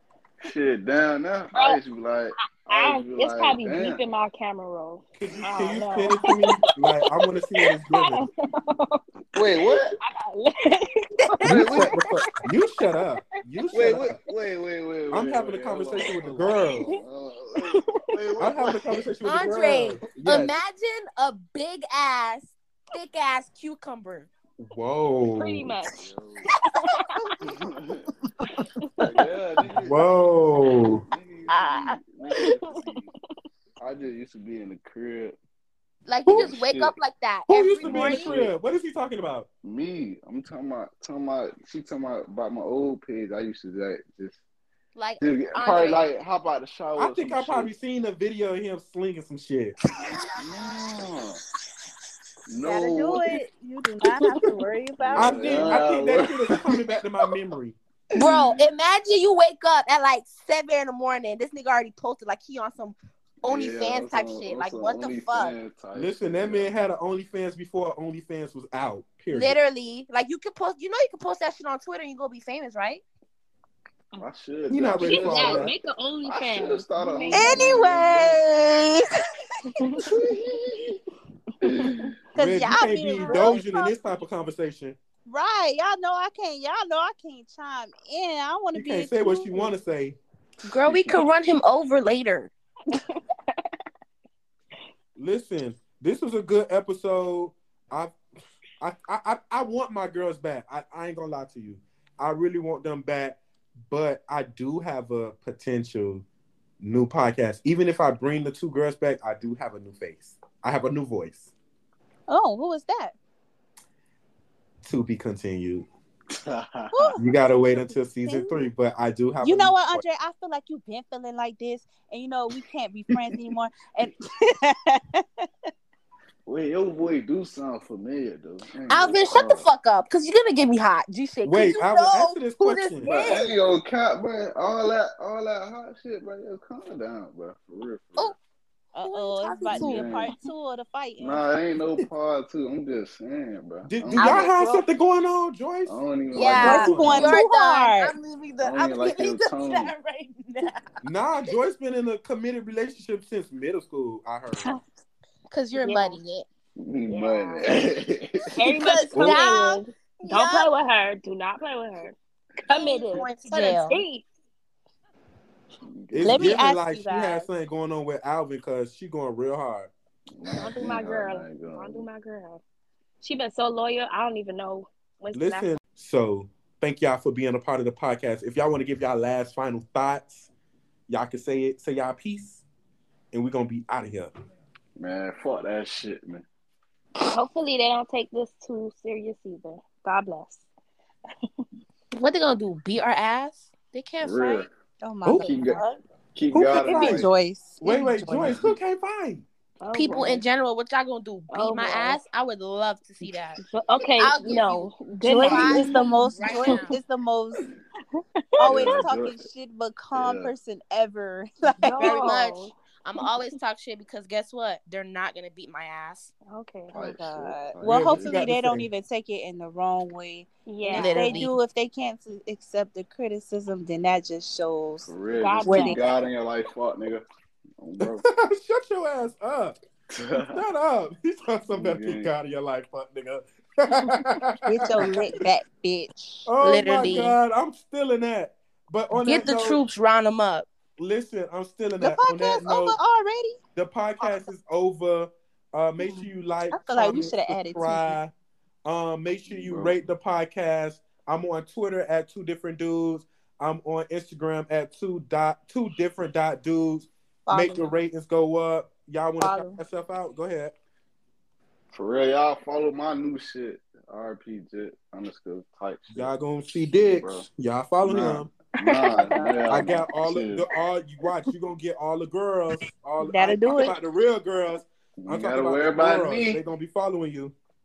shit down now. I used to be like, I I, used to be it's like, probably damn. deep in my camera roll. Could you, I Oh, can you don't pin know. it to me? Like I want to see what it's giving. Wait, what? You Wait, what? shut, the fuck- you shut up. You shut Wait, up. wait, wait, wait, wait. I'm wait, having a wait, hold on, conversation with the hold on, girls. hold on, hold on. Wait, what? I'm having a conversation with Andre, the girl. Yes. Imagine a big ass, thick ass cucumber. Whoa. Pretty much. yeah, nigga. Whoa. Nigga used to be- Ah. nigga used to be- I just used to be in the crib. Like you Who- just wake Shit. up like that Who used every to be in the morning. crib? What is he talking about? Me, I'm talking about, talking about, she talking about, about my old page. I used to like just, Like just get- probably like hop out the shower. I or think Oh, some I probably shit. seen a video of him slinging some shit. No. Gotta No. do it. You do not have to worry I about it. think I think that shit is coming back to my memory. Bro, imagine you wake up at like seven in the morning. This nigga already posted like he on some OnlyFans Yeah, I'm type some- shit. I'm Like some what the fuck? OnlyFans type Listen, shit. that man had an OnlyFans before OnlyFans was out. Period. Literally, like you could post. You know you can post that shit on Twitter and you gonna be famous, right? I should. You not I ready should for have all started- that. Make an I should have OnlyFans. started. Make- Anyway, because Red, you y'all can't be be really indulging in this type of conversation. Right. Y'all know I can't. Y'all know I can't chime in. I want to You be. can't say what you included. want to say. girl. We could run him over later. Listen, this was a good episode. I, I, I, I- I want my girls back. I, I ain't gonna lie to you. I really want them back, but I do have a potential new podcast. Even if I bring the two girls back, I do have a new face. I have a new voice Oh, who was that? to be continued. Uh, You gotta wait until season three, but I do have. You a know new what, voice. Andre? I feel like you've been feeling like this, and you know we can't be friends anymore. And Wait, your boy do sound familiar though. Ain't Alvin, no shut the problem. fuck up, because you're gonna get me hot. G shit. 'Cause Wait, you I will know answer this who question. Bro, This is. ain't no cap, bro. All that, all that hot shit, bro. Yo, calm down, bro. For real. For real. uh oh, it's about to be a talking to? part two of the fighting. Nah, it ain't no part two. I'm just saying, bro. Do, do I don't y'all like- have something going on, Joyce? I don't even Yeah, like Joyce your going tone. too done. hard. I'm leaving I the. don't I'm even like leaving your the tone. chat right now. Nah, Joyce been in a committed relationship since middle school. I heard. Cause you're Yeah. muddy it. You Yeah. muddy. Very much Because now- committed. Don't play with her. Do not play with her. Committed. Going to To the jail. T. It's Let me giving ask like you she has guys. something going on with Alvin because she going real hard. Don't do my girl. Oh. Don't do my girl. She been so loyal. I don't even know when's the last Listen, so thank y'all for being a part of the podcast. If y'all want to give y'all last final thoughts, y'all can say it, say y'all peace, and we're gonna be out of here. Man, fuck that shit, man. Hopefully they don't take this too serious either. God bless. What they gonna do? Beat our ass? They can't For real. fight. Oh my Who god. keep go- keep Who God can fight? It in Right. be mind. Joyce. It Wait, be wait, Joyce. Joyce, who can't fight? Oh, People boy. in general, what y'all gonna do? Beat Oh, my boy. ass? I would love to see that. But, okay, I'll give no. Good Joyce Five night. is the most. right Joyce now. is the most. Always Yeah, talking Joyce. shit, but calm Yeah. person ever. Very No. much. I'm always talk shit because guess what? They're not gonna beat my ass. Okay. Oh Type shit. God. Like, Well, Yeah, what you hopefully got to they don't say? even take it in the wrong way. Yeah. And if they Literally. do, if they can't s- accept the criticism, then that just shows. For real, God just bless. keep God in your life, fuck nigga. Oh, bro. Shut your ass up! Oh. Shut up! He's talking something about Okay. keep God in your life, fuck nigga. Get your lick back, bitch. oh Literally. my God, I'm still in that. But on that Get the note, troops, round them up. Listen, I'm still in The that. On that podcast over note, already. the podcast is over. Uh, make sure you like, Mm. I feel like we comment, shoulda added subscribe. Um, make sure you Bro. rate the podcast. I'm on Twitter at two different dudes. I'm on Instagram at two dot two different dot dudes. Make the Follow. ratings go up. Y'all want to Follow. shout yourself out? Go ahead. For real, y'all follow my new shit. RP Jit underscore type shit. Y'all gonna see dicks. Bro. Y'all follow Nah. him. Nah, yeah, I got all of shit. the all. You watch. You gonna get all the girls. All That'll I'm do talking it. About the real girls. You I'm gotta talking about worry the about girls. me. They gonna be following you.